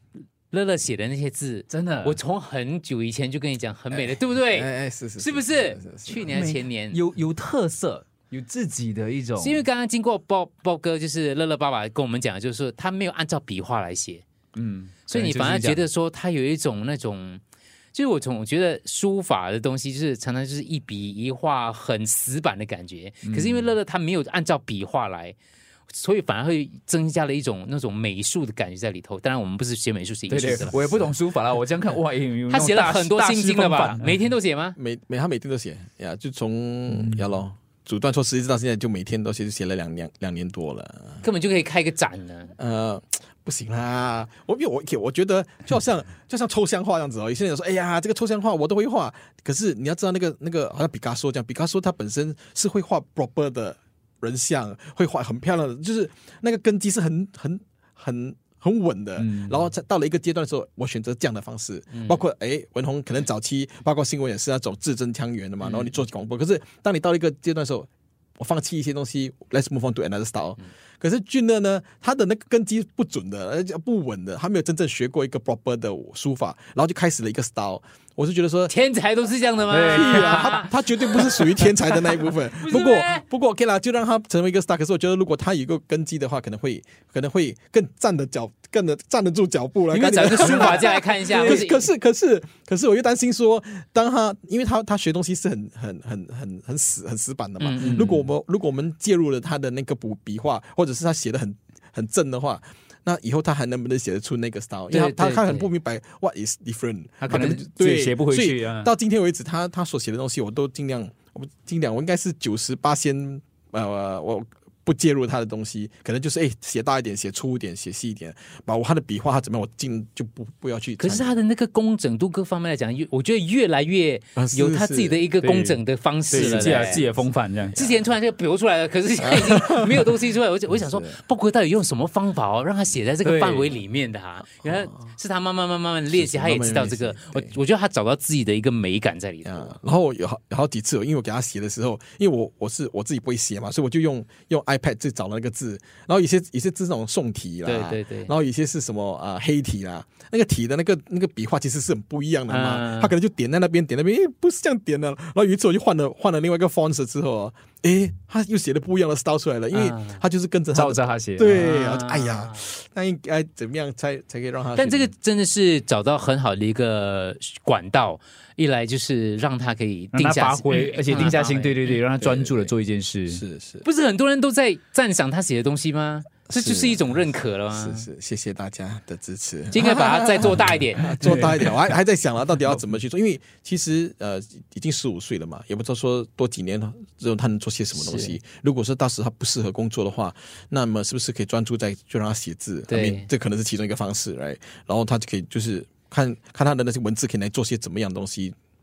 乐乐写的那些字，真的，我从很久以前就跟你讲很美的，对不对？哎哎是是是不是？去年还是前年，有有特色，有自己的一种，是因为刚刚经过豹豹哥，就是乐乐爸爸跟我们讲，就是他没有按照笔画来写，嗯，所以你可能反就而是这样觉得说他有一种那种，就是我总觉得书法的东西就是常常就是一笔一画很死板的感觉，嗯可是因为乐乐他没有按照笔画来。所以反而会增加了一种那种美术的感觉在里头。当然，我们不是学美术，是艺对术的对啦，。我也不懂书法啦，我这样看哇，有有他写了很多大师心经了大吧师？风范每天都写吗？每每他每天都写呀，就嗯从呀咯，阻断措施一直到现在，就每天都写，写了两两两年多了。根本就可以开个展呢。呃，不行啦，我我我我觉得就好像就像抽象画这样子哦。有些人说，哎呀，这个抽象画我都会画，可是你要知道那个那个好像毕加索这样，毕加索他本身是会画 proper 的人像，会画很漂亮的，就是那个根基是很很很。很稳的，然后在到了一个阶段的时候，我选择这样的方式，包括哎文红可能早期，包括新闻也是那种字正腔圆的啊嘛，然后你做广播，可是当你到一个阶段的时候，我放弃一些东西，let's move on to another style。可是俊乐呢，他的那个根基不准的，而且不稳的，他没有真正学过一个 proper 的书法，然后就开始了一个 style。我是觉得说，天才都是这样的吗？屁啊，他他绝对不是属于天才的那一部分。 不是不过咩不过 OK 啦，就让他成为一个 star。可是我觉得，如果他有一个根基的话，可能会可能会更站得脚，更能站得住脚步了。你们找一个书法家来看一下。可或者是可是可是可是，我又担心说，当他因为他他学东西是很很很很很死很死板的嘛。嗯嗯如果我们如果我们介入了他的那个笔笔画，或者是他写的很很正的话。那以后他还能不能写得出那个 style？因为他对对他他很对不明白 what is different，他可能就自己对写不回所以去啊到今天为止，他他所写的东西我都尽量，我尽量，我应该是九十八先，呃，我不介入他的东西，可能就是哎写大一点，写粗一点，写细一点，把我他的笔画他怎么样，我尽就不不要去参可与。是他的那个工整度各方面来讲，越我觉得越来越啊是有他自己的一个工整的方式对，了自己的嘞自己的风范这样。之前突然就流出来了，可是现在已经没有东西出来。我就我想说，鲍哥到底用什么方法哦，让他写在这个对范围里面的啊？原来是他慢慢慢慢慢慢练习，是他也知道这个慢慢。我练习我觉得他找到自己的一个美感在里头。啊，然后我有好有好几次哦，因为我给他写的时候，因为我我是我自己不会写嘛，所以我就用用 iPad 自己找了那个字，然后有些有些字是那种宋体啦，对对对然后有些是什么啊、呃黑体啦，那个体的那个那个笔画其实是很不一样的嘛，嗯他可能就点在那边点那边，诶，不是这样点的，然后有一次我就换了换了另外一个 font 之后哦，诶，他又写的不一样的 style 出来了，因为嗯他就是跟着他照的，着他写，对，啊然后就哎呀，那应该怎么样才才可以让他去？但这个真的是找到很好的一个管道，一来就是让他可以让定他下发心嗯挥，而且定下心，对，让他发挥对对，让他专注的对对做一件事。是是不是很多人都在赞赏他写的东西吗？这是就是一种认可了吗是？是，谢谢大家的支持。就应该把它再做大 一点。做大一点，我还还在想了，到底要怎么去做？因为其实呃，已经十五岁了嘛，也不知道说多几年之后他能做些什么东西。如果说到时他不适合工作的话，那么是不是可以专注在就让他写字？对 I mean，这可能是其中一个方式，来，然后他就可以就是看看他的那些文字，可以来做些怎么样的东西。